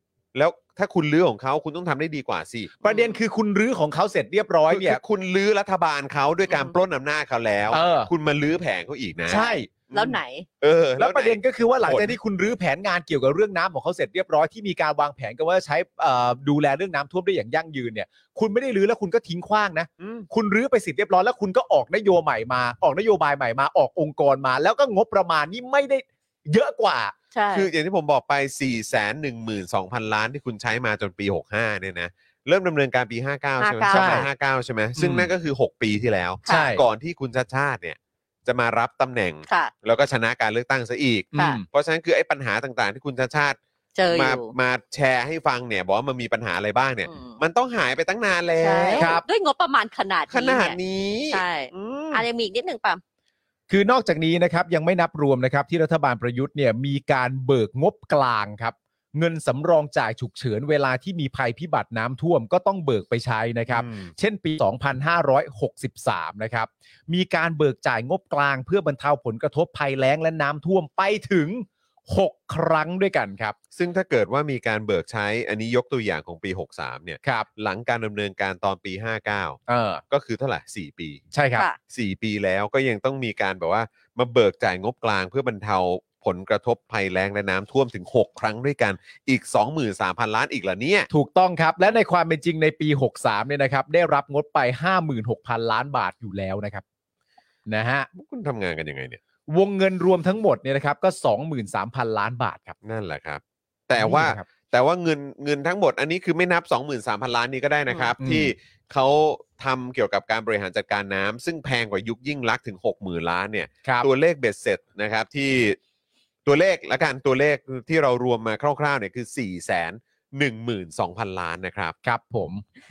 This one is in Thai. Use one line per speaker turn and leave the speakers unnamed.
แล้วถ้าคุณลื้อของเขาคุณต้องทำได้ดีกว่าสิ
ประเด็นคือคุณรื้อของเขาเสร็จเรียบร้อย
คือ
เนี่ย
คือคุณลื้อรัฐบาลเขาด้วยการ
อืม
ปล้นอำนาจเขาแล้ว
เออ
คุณมาลื้อแผงเขาอีกนะ
ใช่
แล้วไหน
เออ
แล้วประเด็น
ไห
ก็คือว่าหลัง
ผล
จากที่คุณรื้อแผนงานเกี่ยวกับเรื่องน้ำของเขาเสร็จเรียบร้อยที่มีการวางแผนกันว่าจะใช้เอ่อดูแลเรื่องน้ำท่วมได้อย่างยั่งยืนเนี่ย คุณไม่ได้รื้อแล้วคุณก็ทิ้งขว้างนะ
อืม
คุณรื้อไปเสิทธิ์เรียบร้อยแล้วคุณก็ออกนโยบายใหม่มา ออกนโยบายใหม่มาออกองค์กรมา แล้วก็งบประมาณนี่ไม่ได้เยอะกว่า
ใช่
คืออย่างที่ผมบอกไป 4 1 2 0 0 0 ล้านที่คุณใช้มาจนปี 65เนี่ยนะเริ่มดำเนินการปี 59 ใช่ไหม
ใช่
59 ใช่ไหมซึ่งนั่นก็คือ 6 ปีที่แล้ว
ใช่
ก่อนที่คุณชาติชาติเนี่ยจะมารับตำแหน่ง
ค่ะ
แล้วก็ชนะการเลือกตั้งซะอีก
อืม
เพราะฉะนั้นคือไอ้ปัญหาต่างๆ ที่คุณชาติชาติ
เจออ
มา
ยู่
มาแชร์ให้ฟังเนี่ยบอกว่ามันมีปัญหาอะไรบ้างเนี่ย
อืม
มันต้องหายไปตั้งนานแล้
ใช่
ว
ครับ
ด้วยงบประมาณขนาด
ขนาด
นี้
นี้
ใช่
อืม
เนี่ยอะไรมีอีกนิดหนึ่งป่ะ
คือนอกจากนี้นะครับยังไม่นับรวมนะครับที่รัฐบาลประยุทธ์เนี่ยมีการเบิกงบกลางครับ เงินสำรองจ่ายฉุกเฉินเวลาที่มีภัยพิบัติน้ำท่วมก็ต้องเบิกไปใช้นะครับ
อืม
เช่นปี 2563 นะครับ มีการเบิกจ่ายงบกลางเพื่อบรรเทาผลกระทบภัยแล้งและน้ำท่วมไปถึง 6 ครั้งด้วยกันครับ
ซึ่งถ้าเกิดว่ามีการเบิกใช้อันนี้ยกตัวอย่างของปี 63เนี่ย
ครับ
หลังการดำเนินการตอนปี 59
เออ
ก็คือเท่าไหร่ 4 ปี
ใช่ครับ
ค่ะ
4 ปีแล้วก็ยังต้องมีการแบบว่ามาเบิกจ่ายงบกลางเพื่อบรรเทาผลกระทบภัยแล้งและน้ำท่วมถึง 6 ครั้งด้วยกันอีก 23,000 ล้านอีกเหรอเนี่ย
ถูกต้องครับ และในความเป็นจริงในปี 63 เนี่ยนะครับ ได้รับงบไป 56,000 ล้านบาทอยู่แล้วนะครับนะฮะ
คุณทำงานกันยังไงเนี่ย
วงเงินรวมทั้งหมดเนี่ยนะครับก็ 23,000 ล้านบาทครับ
นั่นแหละครับ แต่ว่า
นี่นะครับ
แต่ว่าเงินเงินทั้งหมดอันนี้คือไม่นับ 23,000 ล้านนี้ก็ได้นะครับ
อืม
ที่เขาทำเกี่ยวกับการบริหารจัดการน้ำซึ่งแพงกว่ายุคยิ่งลักษณ์ถึง 60,000 ล้านเนี่ย
ครับ
ตัวเลขเบ็ดเสร็จนะครับที่ตัวเลขและการตัวเลขที่เรารวมมาคร่าวๆเนี่ยคือ 4 1 2 0 0 0 ล้านนะครับ
ครับผม